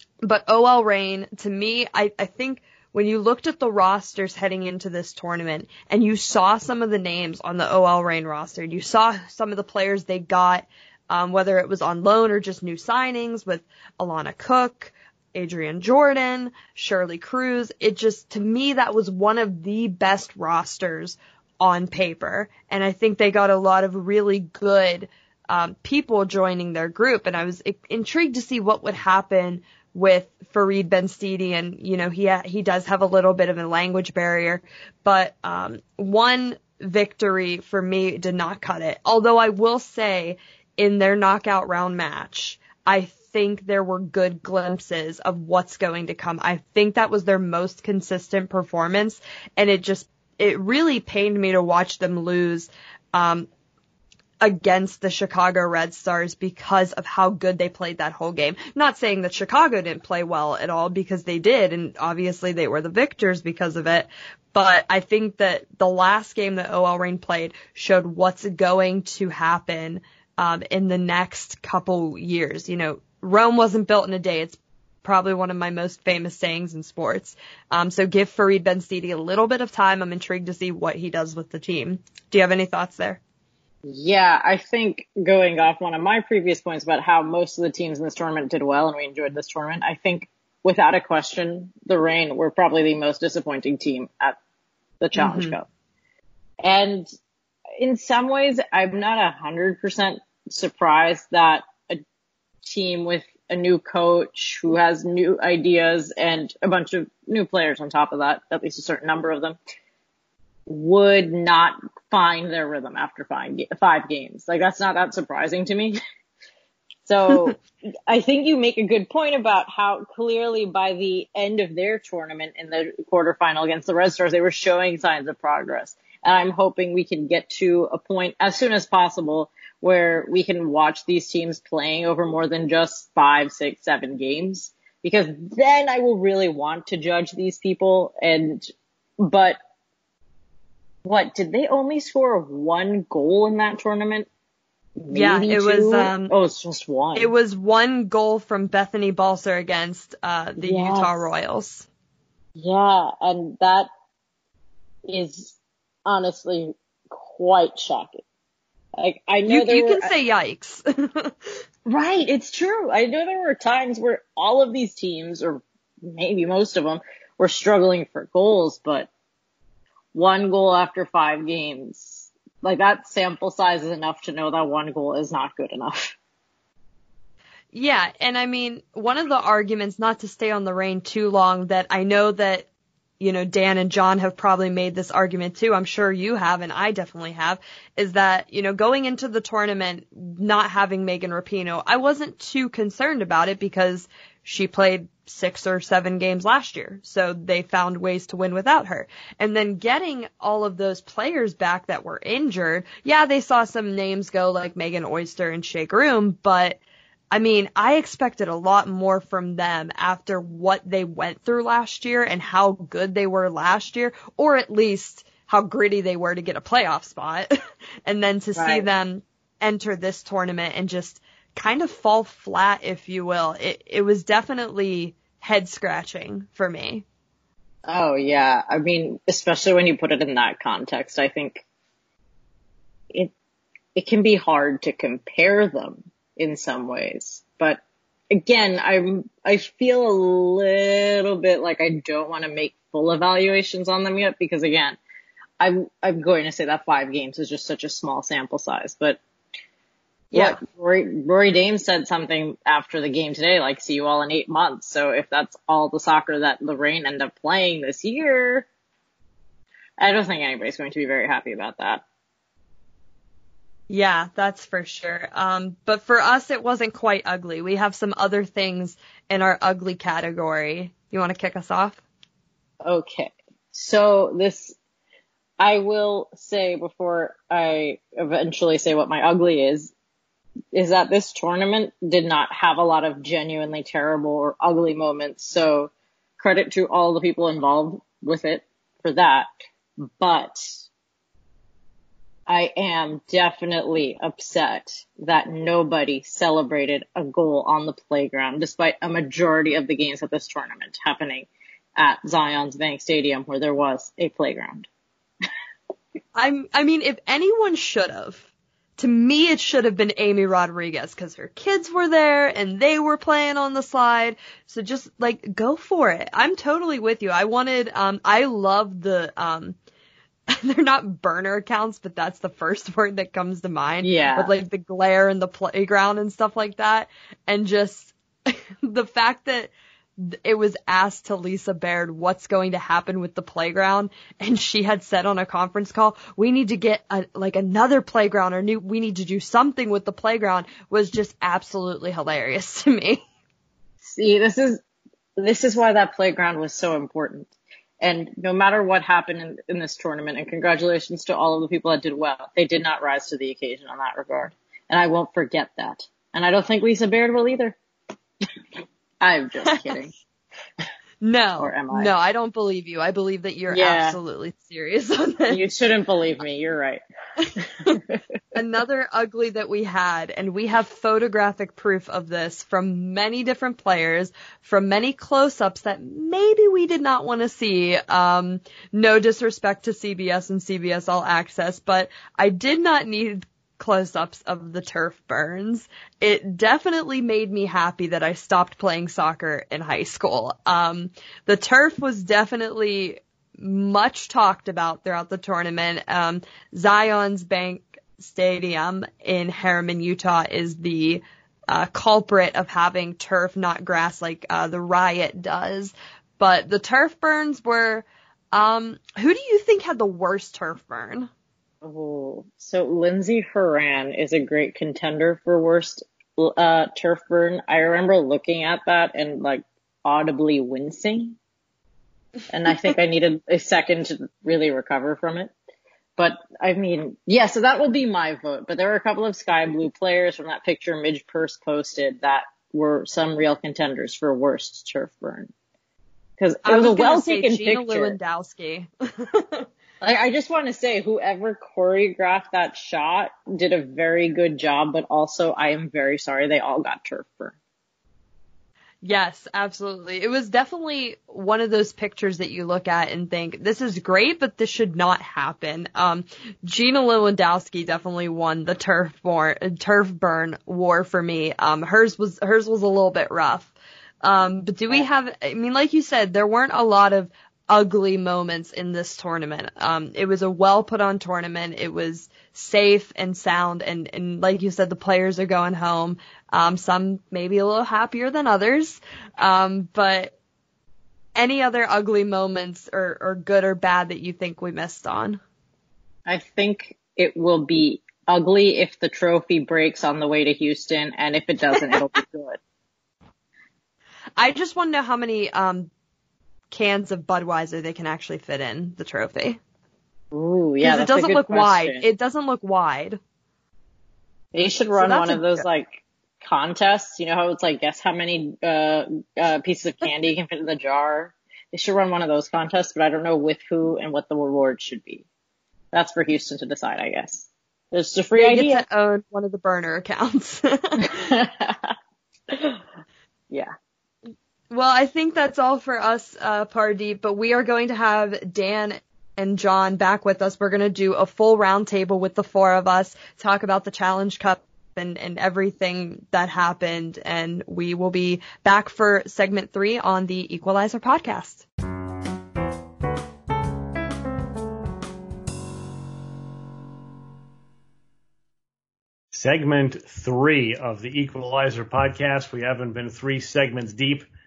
but OL Reign, to me, I, I think when you looked at the rosters heading into this tournament and you saw some of the names on the OL Reign roster, you saw some of the players they got, um, whether it was on loan or just new signings with Alana Cook, Adrian Jordan, Shirley Cruz. It just, to me, that was one of the best rosters on paper. And I think they got a lot of really good um, people joining their group. And I was intrigued to see what would happen with Farid Benstiti. And, you know, he, ha- he does have a little bit of a language barrier, but, um, one victory for me did not cut it. Although I will say in their knockout round match, I think there were good glimpses of what's going to come. I think that was their most consistent performance and it just, it really pained me to watch them lose, um, against the Chicago Red Stars because of how good they played that whole game. Not saying that Chicago didn't play well at all because they did and obviously they were the victors because of it. But I think that the last game that OL Reign played showed what's going to happen um, in the next couple years. You know, Rome wasn't built in a day. It's probably one of my most famous sayings in sports. Um, so give Farid Benstiti a little bit of time. I'm intrigued to see what he does with the team. Do you have any thoughts there? Yeah, I think going off one of my previous points about how most of the teams in this tournament did well and we enjoyed this tournament, I think without a question, the Reign were probably the most disappointing team at the Challenge Mhm. Cup. And in some ways, I'm not a hundred percent surprised that a team with a new coach who has new ideas and a bunch of new players on top of that, at least a certain number of them, would not find their rhythm after five, five games. Like that's not that surprising to me. so I think you make a good point about how clearly by the end of their tournament in the quarterfinal against the Red Stars, they were showing signs of progress. And I'm hoping we can get to a point as soon as possible where we can watch these teams playing over more than just five, six, seven games. Because then I will really want to judge these people and, but what did they only score one goal in that tournament? Yeah, Maybe it was, um, oh, it's just one. It was one goal from Bethany Balcer against uh, the Yes. Utah Royals. yeah, and that is honestly quite shocking. Like I know You, you were, can say yikes. right, it's true. I know there were times where all of these teams, or maybe most of them were struggling for goals, but one goal after five games, like that sample size is enough to know that one goal is not good enough. Yeah, and I mean, one of the arguments, not to stay on the Reign too long, that I know that, you know, Dan and John have probably made this argument too. I'm sure you have, and I definitely have, is that, you know, going into the tournament, not having Megan Rapinoe, I wasn't too concerned about it because she played six or seven games last year. So they found ways to win without her. And then getting all of those players back that were injured. Yeah, they saw some names go like Megan Oyster and Shea Groom, but I mean, I expected a lot more from them after what they went through last year and how good they were last year, or at least how gritty they were to get a playoff spot. and then to right. see them enter this tournament and just kind of fall flat, if you will. It, it was definitely head scratching for me. Oh yeah. I mean, especially when you put it in that context, I think it, it can be hard to compare them in some ways. But again, I'm, I feel a little bit like I don't want to make full evaluations on them yet because again, I'm, I'm going to say that five games is just such a small sample size, but yeah, Rory, Rory Dames said something after the game today, like, see you all in eight months. So if that's all the soccer that OL Reign end up playing this year, I don't think anybody's going to be very happy about that. Yeah, that's for sure. Um, but for us, it wasn't quite ugly. We have some other things in our ugly category. You want to kick us off? Okay. So this, I will say before I eventually say what my ugly is, is that this tournament did not have a lot of genuinely terrible or ugly moments. So credit to all the people involved with it for that. But I am definitely upset that nobody celebrated a goal on the playground despite a majority of the games at this tournament happening at Zions Bank Stadium where there was a playground. I'm, I mean, if anyone should have, to me it should have been Amy Rodriguez because her kids were there and they were playing on the slide. So just like go for it. I'm totally with you. I wanted, um, I love the, um, they're not burner accounts, but that's the first word that comes to mind. Yeah. With like the glare and the playground and stuff like that. And just the fact that it was asked to Lisa Baird what's going to happen with the playground and she had said on a conference call, we need to get a, like another playground or new, we need to do something with the playground was just absolutely hilarious to me. See, this is, this is why that playground was so important. And no matter what happened in, in this tournament, and congratulations to all of the people that did well, they did not rise to the occasion on that regard. And I won't forget that. And I don't think Lisa Baird will either. I'm just kidding. No. Or am I? No, I don't believe you. I believe that you're yeah. absolutely serious on this. You shouldn't believe me. You're right. Another ugly that we had, and we have photographic proof of this from many different players, from many close-ups that maybe we did not want to see. Um, no disrespect to CBS and CBS All Access, but I did not need close-ups of the turf burns. It definitely made me happy that I stopped playing soccer in high school. Um, the turf was definitely much talked about throughout the tournament. Um, Zions Bank Stadium in Herriman, Utah is the uh, culprit of having turf, not grass like uh, the riot does. But the turf burns were, um, who do you think had the worst turf burn? Oh, so Lindsey Horan is a great contender for worst uh, turf burn. I remember looking at that and like audibly wincing. And I think I needed a second to really recover from it. But I mean, yeah, so that will be my vote. But there were a couple of Sky Blue players from that picture Midge Purce posted that were some real contenders for worst turf burn. Because it was, was a well taken picture. Lewandowski. Like, I just want to say, whoever choreographed that shot did a very good job, but also I am very sorry they all got turf burn. Yes, absolutely. It was definitely one of those pictures that you look at and think, this is great, but this should not happen. Um, Gina Lewandowski definitely won the turf, born, turf burn war for me. Um, hers was, hers was a little bit rough. Um, but do we have, I mean, like you said, there weren't a lot of ugly moments in this tournament. Um, it was a well put on tournament. It was safe and sound. And, and like you said, the players are going home. Um, some maybe a little happier than others. Um, but any other ugly moments or, or good or bad that you think we missed on? I think it will be ugly if the trophy breaks on the way to Houston, and if it doesn't, it'll be good. I just want to know how many um, cans of Budweiser they can actually fit in the trophy. Ooh, yeah. Because it doesn't look question. wide. It doesn't look wide. They should run so one of those good. like contests. You know how it's like guess how many uh, uh, pieces of candy you can fit in the jar. They should run one of those contests, but I don't know with who and what the reward should be. That's for Houston to decide, I guess. It's a free they idea. Get to own one of the burner accounts. yeah. Well, I think that's all for us, uh, Pardeep, but we are going to have Dan and John back with us. We're going to do a full roundtable with the four of us, talk about the Challenge Cup and, and everything that happened. And we will be back for segment three on the Equalizer podcast. Segment three of the Equalizer podcast. We haven't been three segments deep